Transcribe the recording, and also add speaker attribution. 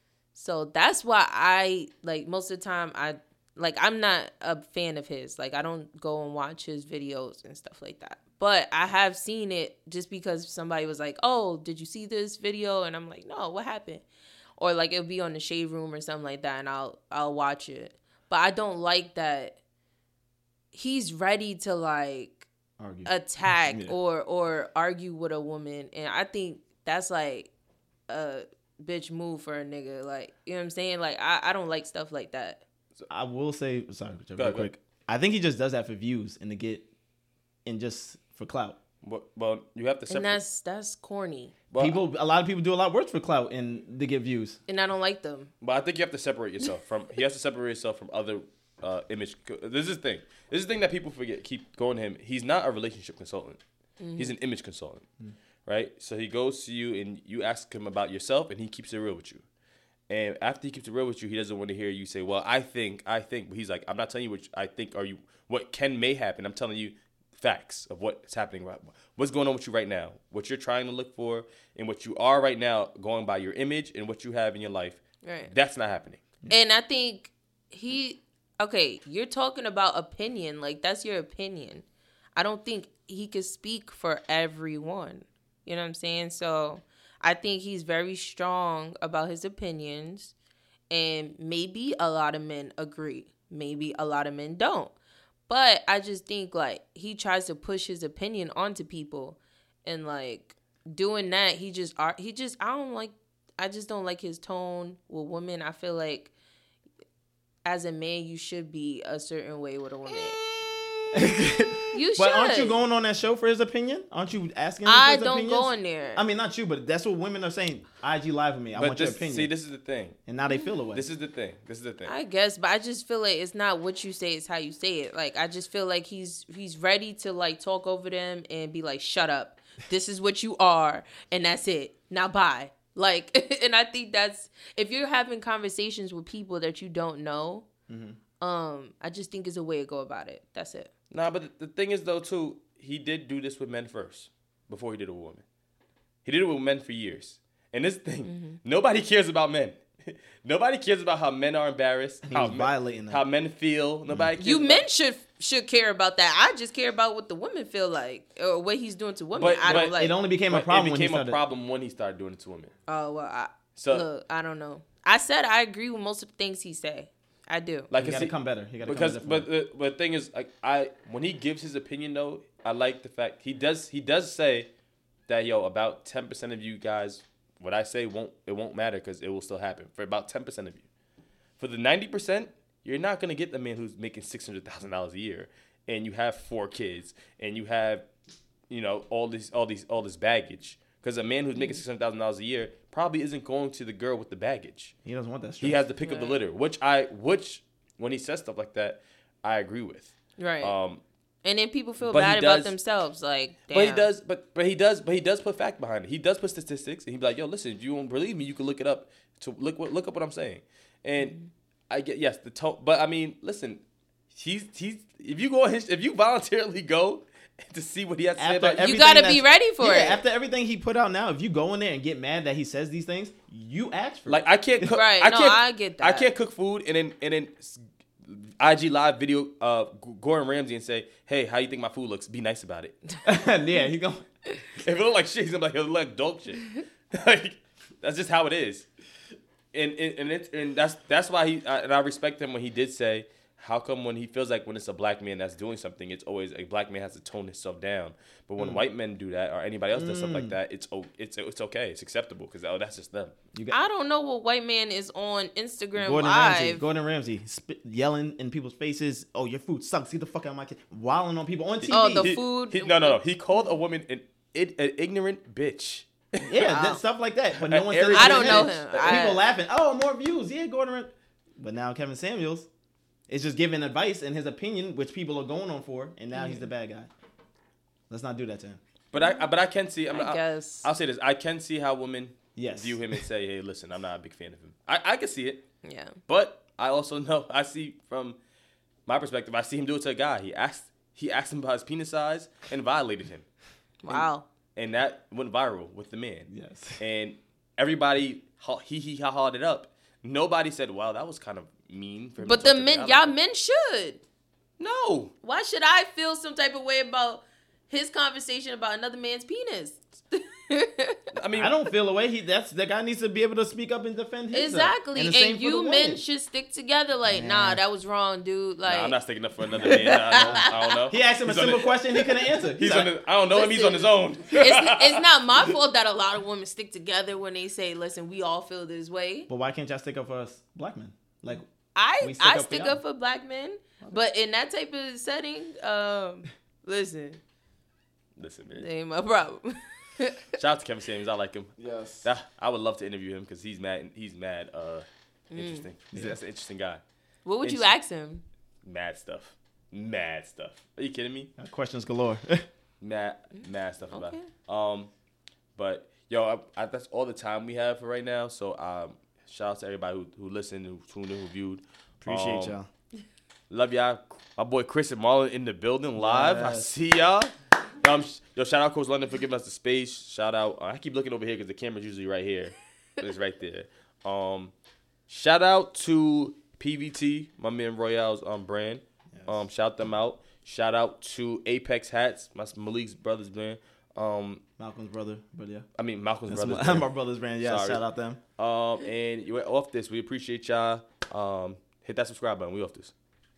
Speaker 1: So that's why I like most of the time I like I'm not a fan of his. Like I don't go and watch his videos and stuff like that. But I have seen it just because somebody was like, "Oh, did you see this video?" And I'm like, "No, what happened?" Or like it'll be on the shade room or something like that, and I'll I'll watch it. But I don't like that he's ready to like
Speaker 2: Argue.
Speaker 1: attack
Speaker 2: Yeah.
Speaker 1: or or argue with a woman and i think that's like a bitch move for a nigga like you know what i'm saying like i, I don't like stuff like that
Speaker 2: I will say, sorry, real
Speaker 3: ahead,
Speaker 2: quick. I think he just does that for views and to get, and just for clout.
Speaker 3: But well, you have to
Speaker 1: and that's that's corny
Speaker 3: But,
Speaker 2: people, a lot of people do a lot worse for clout and to get views.
Speaker 1: and i don't like them
Speaker 3: but I think you have to separate yourself from. He has to separate himself from other uh, image. This is the thing. This is the thing that people forget. Keep going to him. He's not a relationship consultant. He's an image consultant, right? So he goes to you and you ask him about yourself, and he keeps it real with you. And after he keeps it real with you, he doesn't want to hear you say, "Well, I think, I think." But he's like, "I'm not telling you what I think or you what can may happen. I'm telling you facts of what's happening right what's going on with you right now, what you're trying to look for, and what you are right now, going by your image and what you have in your life.
Speaker 1: right
Speaker 3: That's not happening.
Speaker 1: and i think he okay you're talking about opinion like that's your opinion i don't think he could speak for everyone you know what i'm saying? So i think he's very strong about his opinions and maybe a lot of men agree maybe a lot of men don't. But i just think like he tries to push his opinion onto people and like doing that he just ar- he just i don't like i just don't like his tone with women. I feel like as a man you should be a certain way with a woman you should
Speaker 2: But aren't you going on that show for his opinion? Aren't you asking? Him for
Speaker 1: i
Speaker 2: his
Speaker 1: don't
Speaker 2: opinions?
Speaker 1: go in there
Speaker 2: I mean, not you, but that's what women are saying. IG live with me. I
Speaker 3: but
Speaker 2: want
Speaker 3: this,
Speaker 2: your opinion.
Speaker 3: see, this is the thing.
Speaker 2: and now they feel away.
Speaker 3: This is the thing. This is the thing.
Speaker 1: I guess, but I just feel like it's not what you say; it's how you say it. Like I just feel like he's he's ready to like talk over them and be like, "Shut up! This is what you are, and that's it. Now bye." Like, and I think that's if you're having conversations with people that you don't know, mm-hmm. Um, I just think it's a way to go about it. That's it.
Speaker 3: Nah, but the, the thing is though too, he did do this with men first before he did it with women. He did it with men for years. And this thing,
Speaker 1: Mm-hmm.
Speaker 3: nobody cares about men. nobody cares about how men are embarrassed,
Speaker 2: He
Speaker 3: how men,
Speaker 2: violating them.
Speaker 3: how men feel. Nobody cares.
Speaker 1: You
Speaker 3: about-
Speaker 1: men should should care about that. I just care about what the women feel like or what he's doing to women.
Speaker 3: But-
Speaker 1: I don't like.
Speaker 2: it only became a problem
Speaker 3: It
Speaker 2: when he
Speaker 3: became a problem when he started doing it to women.
Speaker 1: oh well, I,
Speaker 3: So
Speaker 1: look, I don't know. I said I agree with most of the things he say. I do.
Speaker 3: like
Speaker 2: He got to come better. He got to
Speaker 3: because
Speaker 2: come
Speaker 3: but
Speaker 2: better.
Speaker 3: the, uh, but the thing is like I when he gives his opinion though I like the fact he does he does say that yo about ten percent of you guys what I say won't it won't matter because it will still happen for about ten percent of you for the ninety percent you're not gonna get the man who's making six hundred thousand dollars a year and you have four kids and you have you know all these all these all this baggage because a man who's making six hundred thousand dollars a year probably isn't going to the girl with the baggage
Speaker 2: he doesn't want that.
Speaker 3: he has to pick up the litter, which I which when he says stuff like that, I agree with.
Speaker 1: Right.
Speaker 3: Um,
Speaker 1: and then people feel
Speaker 3: but he
Speaker 1: bad about themselves. Like, damn.
Speaker 3: but he does, but but he does, but he does put fact behind it. He does put statistics, and he'd be like, "Yo, listen, if you don't believe me, you can look it up to look what look up what I'm saying." And I get yes, the tone, but I mean, listen, he's he's if you go on his if you voluntarily go to see what he has to say
Speaker 2: After
Speaker 3: about you.
Speaker 2: everything
Speaker 1: gotta be ready for
Speaker 2: yeah,
Speaker 1: it.
Speaker 2: After everything he put out now, if you go in there and get mad that he says these things, you ask for
Speaker 3: Like
Speaker 2: it.
Speaker 3: I can't cook.
Speaker 1: Right,
Speaker 3: I
Speaker 1: no,
Speaker 3: can't.
Speaker 1: I get that.
Speaker 3: I can't cook food and then and then IG live video uh Gordon Ramsay and say, "Hey, how you think my food looks? Be nice about it."
Speaker 2: yeah, he go.
Speaker 3: if it look like shit, he's gonna be like, "It look like dog shit." like that's just how it is. And and and, it's, and that's that's why he I, and I respect him when he did say, "How come when he feels like when it's a black man that's doing something, it's always a black man has to tone himself down, but
Speaker 2: Mm.
Speaker 3: when white men do that or anybody else does stuff like that, it's o- it's it's okay, it's acceptable because oh that's just them."
Speaker 2: You got
Speaker 1: I don't know what white man is on Instagram
Speaker 2: Gordon
Speaker 1: live.
Speaker 2: Ramsay. Gordon Ramsay spit, yelling in people's faces. Oh, your food sucks. Get the fuck out of my kitchen. Wilding on people on TV.
Speaker 1: Oh, the
Speaker 3: He-
Speaker 1: food-
Speaker 3: He, no, no, no. He called a woman an, an, an ignorant bitch.
Speaker 2: yeah,
Speaker 1: Wow.
Speaker 2: that, stuff like that. But no one says
Speaker 1: I don't know him.
Speaker 2: People
Speaker 1: I-
Speaker 2: laughing. Oh, more views. Yeah, Gordon. Ram- But now Kevin Samuels is just giving advice and his opinion, which people are going on for, and now he's the bad guy. Let's not do that to him.
Speaker 3: But I, but I can see. I'm,
Speaker 1: I
Speaker 3: I
Speaker 1: guess.
Speaker 3: I'll say this. I can see how women
Speaker 2: Yes.
Speaker 3: view him and say, "Hey, listen, I'm not a big fan of him." I, I can see it,
Speaker 1: yeah.
Speaker 3: but I also know I see from my perspective. I see him do it to a guy. He asked he asked him about his penis size and violated him,
Speaker 1: Wow.
Speaker 3: and that went viral with the man.
Speaker 2: Yes.
Speaker 3: And everybody he he ha hawed it up. Nobody said, "Wow, that was kind of mean." For him
Speaker 1: But the
Speaker 3: talk to me
Speaker 1: men, y'all men should.
Speaker 3: no.
Speaker 1: Why should I feel some type of way about his conversation about another man's penis?
Speaker 3: I mean,
Speaker 2: I don't feel a way. He that's the guy needs to be able to speak up and defend his.
Speaker 1: Uh, exactly.
Speaker 2: And,
Speaker 1: And,
Speaker 2: the same for the
Speaker 1: you men should stick together. Like, nah,
Speaker 2: Nah.
Speaker 1: that was wrong, dude. Like,
Speaker 3: nah, I'm not sticking up for another man. I don't, I don't know.
Speaker 2: He asked him a
Speaker 3: He's on
Speaker 2: simple
Speaker 3: the-
Speaker 2: question he couldn't answer.
Speaker 3: He's
Speaker 2: like,
Speaker 3: on. The, I don't know him. He's on his own.
Speaker 1: it's, it's not my fault that a lot of women stick together when they say, "Listen, we all feel this way."
Speaker 2: But why can't y'all stick up for us black men? Like,
Speaker 1: I
Speaker 2: stick
Speaker 1: I
Speaker 2: up for
Speaker 1: stick up for black men, but in that type of setting, um, listen,
Speaker 3: Listen,
Speaker 1: that
Speaker 3: man.
Speaker 1: ain't my problem.
Speaker 3: Shout out to Kevin Samuels. I like him.
Speaker 2: yes.
Speaker 3: I, I would love to interview him because he's mad. He's mad. Uh, interesting. He's, That's an interesting guy.
Speaker 1: what would you ask him?
Speaker 3: Mad stuff. Mad stuff. Are you kidding me?
Speaker 2: Questions galore.
Speaker 3: Mad, mad stuff about.
Speaker 1: Okay.
Speaker 3: It. Um, but yo, I, I, that's all the time we have for right now. So um, shout out to everybody who, who listened, who tuned in, who viewed.
Speaker 2: Appreciate
Speaker 3: Um,
Speaker 2: y'all.
Speaker 3: Love y'all. My boy Chris and Marlon in the building live. I see y'all. Um, yo, shout out Coach London for giving us the space. Shout out. I keep looking over here because the camera's usually right here. But it's right there. Um, shout out to PVT, my man Royale's um brand. Um, shout them out. Shout out to Apex Hats, my Malik's brothers brand. Um,
Speaker 2: Malcolm's brother, but yeah.
Speaker 3: I mean Malcolm's
Speaker 2: That's
Speaker 3: brothers.
Speaker 2: my, my brother's brand. Yeah,
Speaker 3: Sorry.
Speaker 2: shout out them.
Speaker 3: Um, and you went off this. We appreciate y'all. Um, hit that subscribe button. We off this.